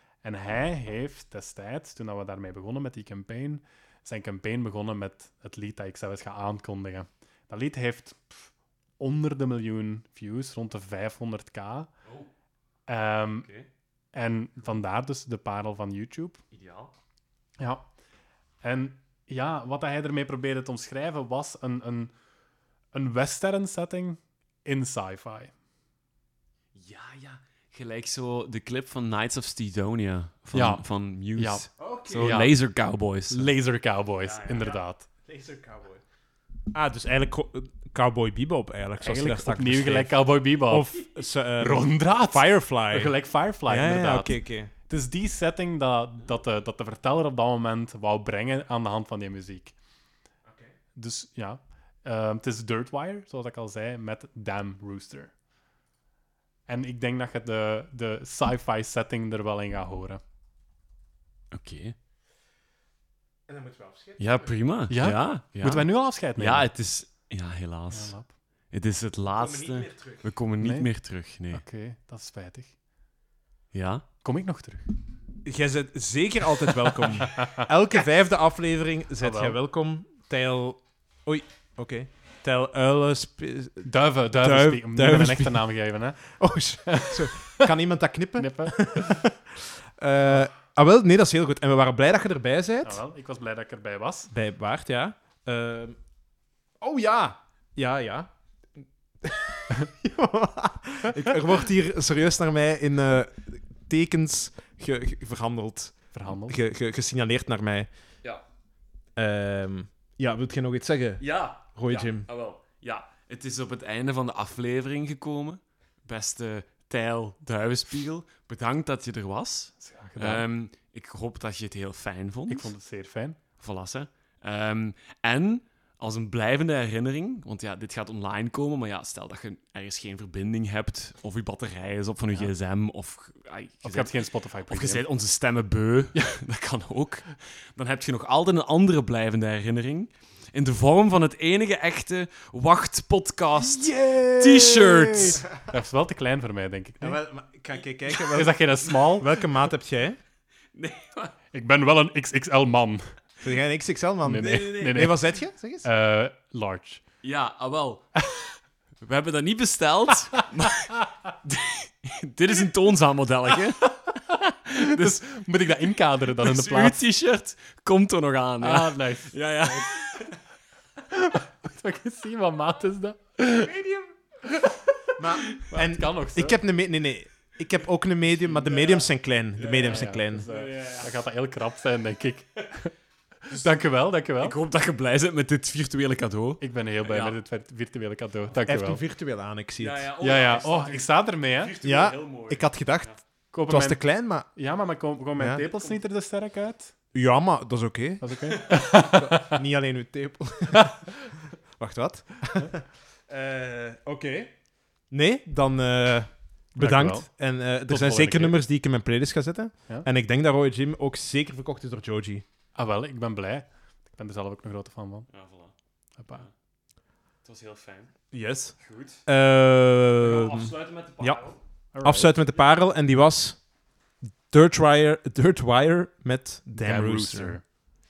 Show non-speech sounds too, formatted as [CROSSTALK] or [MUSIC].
En hij heeft destijds, toen dat we daarmee begonnen met die campaign, zijn campaign begonnen met het lied dat ik zelfs ga aankondigen. Dat lied heeft pff, onder de miljoen views, rond de 500k. Ehm, En vandaar dus de parel van YouTube. Ideaal. Ja. En ja, wat hij ermee probeerde te omschrijven was een, een, een western setting in sci-fi. Ja, ja. Gelijk zo de clip van Knights of Stedonia van, Ja. van Muse. Ja. Zo Ja. Laser Cowboys. Laser Cowboys, inderdaad. Cowboy. Ah, dus eigenlijk co- Cowboy Bebop eigenlijk. Zoals je Eigenlijk daar straks opnieuw gelijk beschreef. Cowboy Bebop. Of eh, Rondraad. Firefly. Gelijk Firefly, ja, ja, inderdaad. oké, oké. Het is die setting dat, dat, de, dat de verteller op dat moment wou brengen aan de hand van die muziek. Dus ja, Ehm, het is Dirtwire, zoals ik al zei, met Damn Rooster. En ik denk dat je de, de sci-fi setting er wel in gaat horen. Oké. En dan moeten we afscheid. Ja, prima. Ja? Ja? Ja. Moeten wij nu al afscheid nemen? Ja, het is... Ja, helaas. Ja, lap. Het is het laatste. terug. We komen niet Nee? meer terug, nee. Oké, dat is spijtig. Ja? Kom ik nog terug? Jij bent zeker altijd [LAUGHS] welkom. Elke vijfde aflevering zet Jawel. jij welkom. Tijl... Oei, oké. Tijl uilen... spe- Duiven, duiven. Duif- spieken. Moet je duiven hem een echte naam geven, hè? Oh, [LAUGHS] sorry. Kan iemand dat knippen? Knippen. [LAUGHS] Eh, ah, wel, nee, dat is heel goed. En we waren blij dat je erbij bent. Ah, wel, ik was blij dat ik erbij was. Bij Baart, ja. Ehm, oh ja! Ja, ja. [LAUGHS] Ik, er wordt hier serieus naar mij in eh, tekens ge- ge- verhandeld, Verhandeld. ge- ge- gesignaleerd naar mij. Ja. Ehm, ja, wilt je nog iets zeggen, Ja. Roy ja. Jim? Ah, wel. Ja. Het is op het einde van de aflevering gekomen. Beste Tijl Duivenspiegel, bedankt dat je er was. Ja, gedaan. Eh, Ehm, ik hoop dat je het heel fijn vond. ik vond het zeer fijn. Volassen. en als een blijvende herinnering, want ja, dit gaat online komen, maar ja, stel dat je ergens geen verbinding hebt, of je batterij is op van je Ja. gsm, of, ai, je Of je bent- hebt geen spotify of je bent onze stemmen [LAUGHS] beu, dat kan ook, dan heb je nog altijd een andere blijvende herinnering, in de vorm van het enige echte Wacht-podcast t-shirt. Dat is wel te klein voor mij, denk ik. nee? ik ga kijken. Is dat geen small? Welke maat heb jij? Nee, maar- Ik ben wel een XXL-man. Ben jij een XXL-man? Nee, nee, nee. nee, Nee, wat zet je? Zeg eens. Eh, large. Ja, ah wel. We hebben dat niet besteld, [LAUGHS] maar [LAUGHS] dit is een toonzaalmodelletje. [LAUGHS] Dus moet ik dat inkaderen dan in [LAUGHS] de Dus plaats? uw t-shirt komt er nog aan. Ja, Ah, nice. ja. ja. Zal ik eens zien [LAUGHS] wat maat is dat? Maar, En het kan nog zo. ik heb een... me- Nee, nee. Ik heb ook een medium, maar de mediums zijn klein. De mediums zijn klein. Dus, eh, Dan gaat dat heel krap zijn, denk [LAUGHS] ik. Dankjewel, dankjewel. Ik hoop dat je blij bent met dit virtuele cadeau. Ik ben heel blij Ja. met dit virtuele cadeau. Hij heeft Dankjewel. een virtueel aan, ik zie het. Ja, Ja, ja. Oh, ik sta ermee, hè. heel mooi. ik had gedacht, Kopen het was te mijn... klein, maar... Ja, maar maar komen komen mijn Ja. tepels niet er te sterk uit? Ja, maar dat is oké. [LAUGHS] Dat is oké. [LAUGHS] Niet alleen uw [LAUGHS] tepel. Wacht, wat? [LAUGHS] Eh, oké. Nee, dan eh, bedankt. En eh, er zijn volgende zeker keer. nummers die ik in mijn playlist ga zetten. Ja. En ik denk dat Roy Jim ook zeker verkocht is door Joji. Ah, wel, ik ben blij. Ik ben er zelf ook een grote fan van. Ja, voilà. Hoppa. Het was heel fijn. Yes. Goed. Ehm, afsluiten met de ja. afsluiten met de parel. En die was Dirtwire, Dirtwire met Damn, Damn Rooster. Rooster.